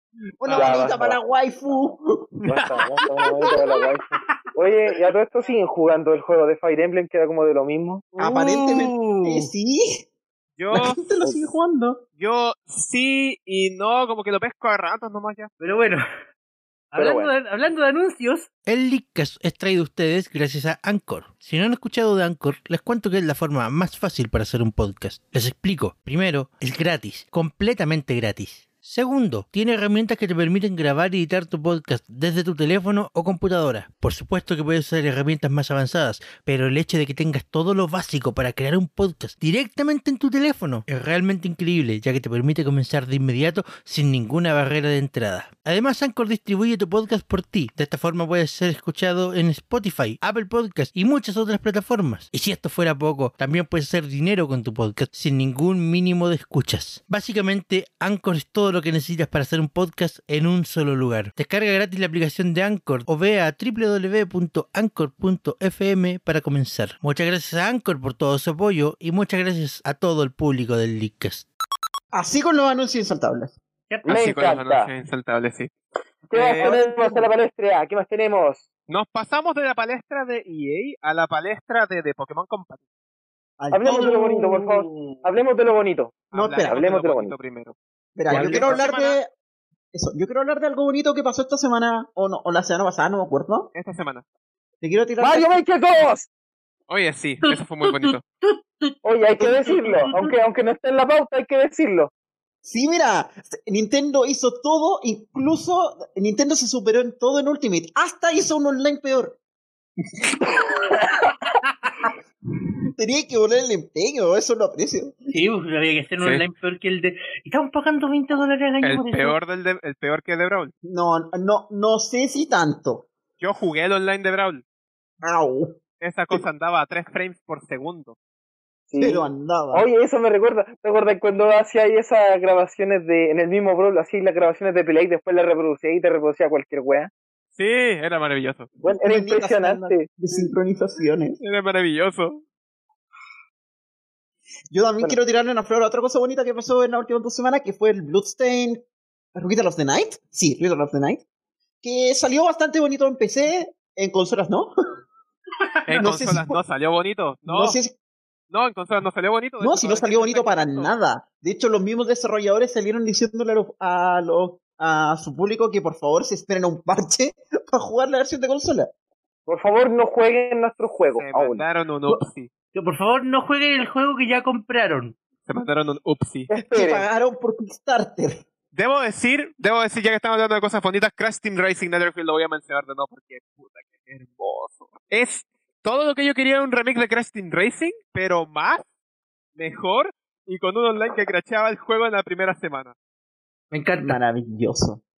Una Ah, monedita basta. para la waifu. Basta, basta, una manita para la guacha. Oye, y a todo esto siguen jugando el juego de Fire Emblem, que era como de lo mismo. Aparentemente, Uh, Eh, sí. Oh. Yo, La gente lo sigue jugando. yo sí y no, como que lo pesco a ratos nomás ya. Pero bueno. Hablando, bueno. De, hablando de anuncios, El Leadcast es traído a ustedes gracias a Anchor. Si no han escuchado de Anchor, les cuento que es la forma más fácil para hacer un podcast. Les explico. Primero, es gratis, completamente gratis. Segundo, tiene herramientas que te permiten grabar y editar tu podcast desde tu teléfono o computadora. Por supuesto que puedes usar herramientas más avanzadas, pero el hecho de que tengas todo lo básico para crear un podcast directamente en tu teléfono es realmente increíble, ya que te permite comenzar de inmediato sin ninguna barrera de entrada. Además, Anchor distribuye tu podcast por ti. De esta forma puedes ser escuchado en Spotify, Apple Podcast y muchas otras plataformas. Y si esto fuera poco, también puedes hacer dinero con tu podcast sin ningún mínimo de escuchas. Básicamente, Anchor es todo lo que necesitas para hacer un podcast en un solo lugar. Descarga gratis la aplicación de Anchor o ve a www.anchor.fm para comenzar. Muchas gracias a Anchor por todo su apoyo y muchas gracias a todo el público del Leadcast. Así con los anuncios insaltables. ¿cierto? Me Así Ah, con los encanta. anuncios insaltables, sí. ¿Qué más Eh, tenemos a la palestra? ¿Qué más tenemos? Nos pasamos de la palestra de EA a la palestra de, de Pokémon Company. Al Hablemos de lo todo. bonito, por favor. Hablemos de lo bonito. No, espera, hablemos de lo bonito. primero. Espera, Igual yo que quiero esta hablar de. Eso, yo quiero hablar de algo bonito que pasó esta semana, o no, o la semana pasada, no me acuerdo. Esta semana. Te quiero tirar. ¡Mario Maker 2! Oye, sí, eso fue muy bonito. Oye, hay que decirlo. Aunque, aunque no esté en la pauta, hay que decirlo. Sí, mira, Nintendo hizo todo, incluso Nintendo se superó en todo en Ultimate, hasta hizo un online peor. Tenía que volver el empeño, eso lo aprecio. Sí, pues, había que hacer un Sí. online peor que el de. Estaban pagando 20 dólares al año El por eso. peor, del de- el peor que el de Brawl. No, no, no sé si tanto. Yo jugué el online de Brawl. Au, Esa cosa andaba a 3 frames por segundo. Sí. pero andaba. Oye, eso me recuerda. ¿Te acuerdas cuando hacía ahí esas grabaciones de. En el mismo Brawl, hacía las grabaciones de pelea y después las reproducía y te reproducía cualquier wea? Sí, era maravilloso. Bueno, era Bendita impresionante. De sincronizaciones. Era maravilloso. Yo también Bueno. quiero tirarle una flor a otra cosa bonita que pasó en las últimas dos semanas, que fue el Bloodstain Ritual of the Night. Sí, Ritual of the Night. Que salió bastante bonito en PC, en consolas no. En No sé si consolas fue- no salió bonito. No, No, sé si- no, en consolas no salió bonito. no, si no salió bonito para Exacto. nada. De hecho, los mismos desarrolladores salieron diciéndole a, los- a, los- a su público que por favor se esperen a un parche para jugar la versión de consola. Por favor, no jueguen nuestro juego. Se aún. mandaron un upsi. Que por favor no jueguen el juego que ya compraron. Se mandaron un upsi. Que Esperen. pagaron por Kickstarter. Debo decir, debo decir, ya que estamos hablando de cosas bonitas, Crash Team Racing Netherfield lo voy a mencionar de nuevo porque puta que hermoso. Es todo lo que yo quería en un remake de Crash Team Racing, pero más, mejor y con un online que crachaba el juego en la primera semana. Me encanta. Maravilloso.